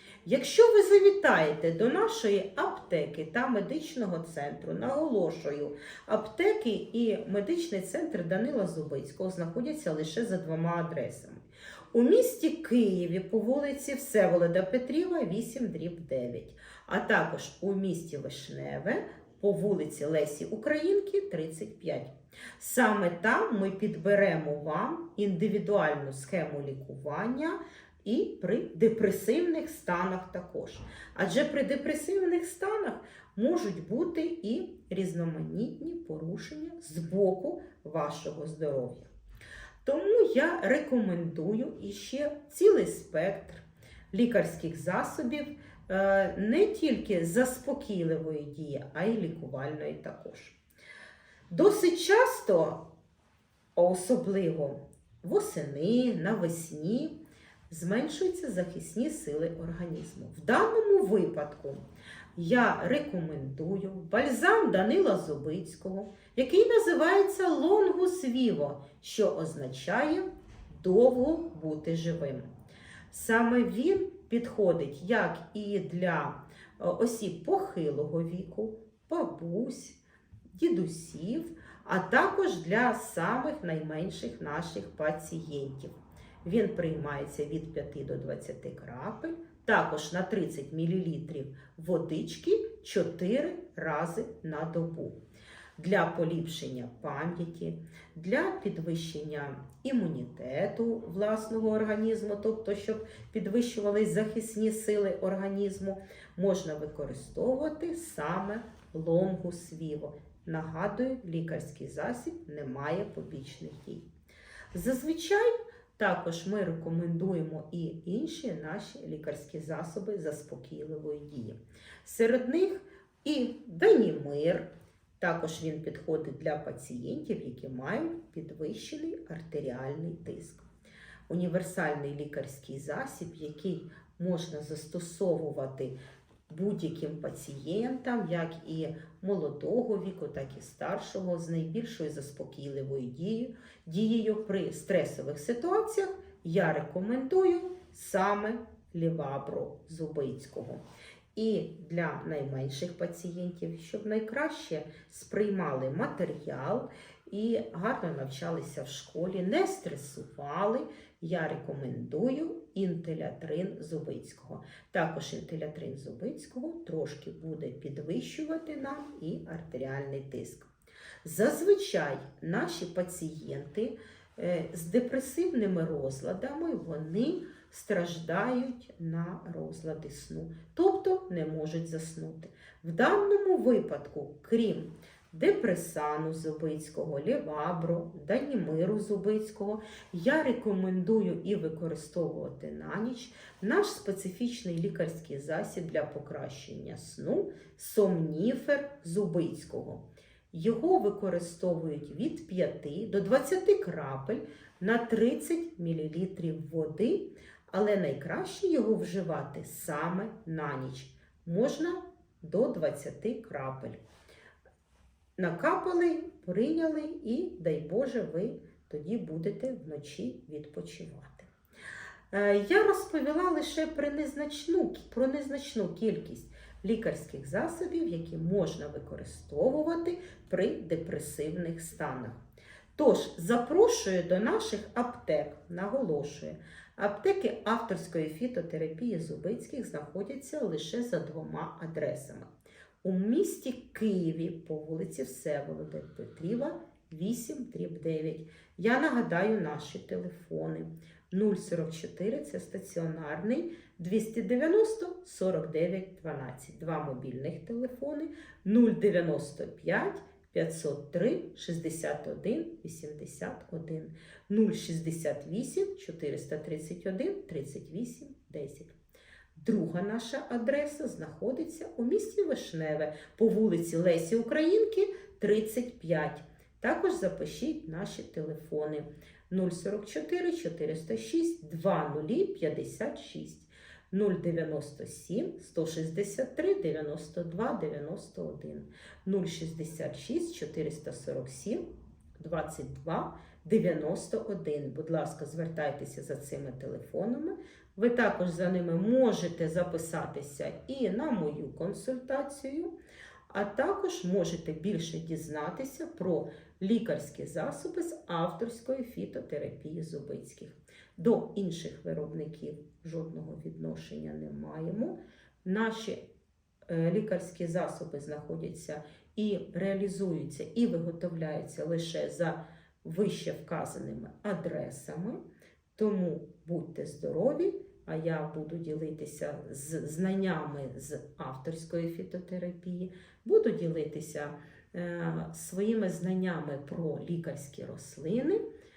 Якщо ви завітаєте до нашої аптеки та медичного центру, наголошую, аптеки і медичний центр Данила Зубицького знаходяться лише за двома адресами. У місті Києві по вулиці Всеволода Петріва, 8 дріб 9, а також у місті Вишневе по вулиці Лесі Українки, 35. Саме там ми підберемо вам індивідуальну схему лікування і при депресивних станах також. Адже при депресивних станах можуть бути і різноманітні порушення з боку вашого здоров'я. Тому я рекомендую іще цілий спектр лікарських засобів е, не тільки заспокійливої дії, а й лікувальної також. Досить часто, особливо восени, навесні, зменшуються захисні сили організму. В даному випадку я рекомендую бальзам Данила Зубицького, який називається Лонгус Віво, що означає довго бути живим. Саме він підходить як і для е, осіб похилого віку, бабусь, дідусів, а також для самих найменших наших пацієнтів. Він приймається від 5 до 20 крапель, також на 30 мл водички 4 рази на добу. Для поліпшення пам'яті, для підвищення імунітету власного організму, тобто, щоб підвищувались захисні сили організму, можна використовувати саме лонгус віво. Нагадую, лікарський засіб не має побічних дій. Зазвичай також ми рекомендуємо і інші наші лікарські засоби заспокійливої дії. Серед них і Данімир, також він підходить для пацієнтів, які мають підвищений артеріальний тиск. Універсальний лікарський засіб, який можна застосовувати будь-яким пацієнтам, як і молодого віку, так і старшого, з найбільшою заспокійливою дією, дією при стресових ситуаціях, я рекомендую саме лівабру Зубицького. І для найменших пацієнтів, щоб найкраще сприймали матеріал і гарно навчалися в школі, не стресували, я рекомендую інтелятрин Зубицького. Також інтелятрин Зубицького трошки буде підвищувати нам і артеріальний тиск. Зазвичай наші пацієнти е, з депресивними розладами вони страждають на розлади сну, тобто не можуть заснути. В даному випадку, крім депресану Зубицького, лівабру, данімиру Зубицького, я рекомендую і використовувати на ніч наш специфічний лікарський засіб для покращення сну сомніфер Зубицького. Його використовують від 5 до 20 крапель на 30 мл води, але найкраще його вживати саме на ніч. Можна до 20 крапель. Накапали, прийняли і, дай Боже, ви тоді будете вночі відпочивати. Е, Я розповіла лише про незначну, про незначну кількість лікарських засобів, які можна використовувати при депресивних станах. Тож, запрошую до наших аптек, наголошую, аптеки авторської фітотерапії Зубицьких знаходяться лише за двома адресами. У місті Києві по вулиці Всеволода Петріва 8 9. Я нагадаю наші телефони. 044 це стаціонарний 290 49 12. Два мобільних телефони 095 503 61 81 068 431 38 10. Друга наша адреса знаходиться у місті Вишневе по вулиці Лесі Українки, 35. Також запишіть наші телефони 044 406 2056 097 163 92 91 066 447 22 91. Будь ласка, звертайтеся за цими телефонами. Ви також за ними можете записатися і на мою консультацію, а також можете більше дізнатися про лікарські засоби з авторської фітотерапії Зубицьких. До інших виробників жодного відношення не маємо. Наші е, лікарські засоби знаходяться і реалізуються і виготовляються лише за вище вказаними адресами. Тому будьте здорові, а я буду ділитися з знаннями з авторської фітотерапії, буду ділитися е, своїми знаннями про лікарські рослини.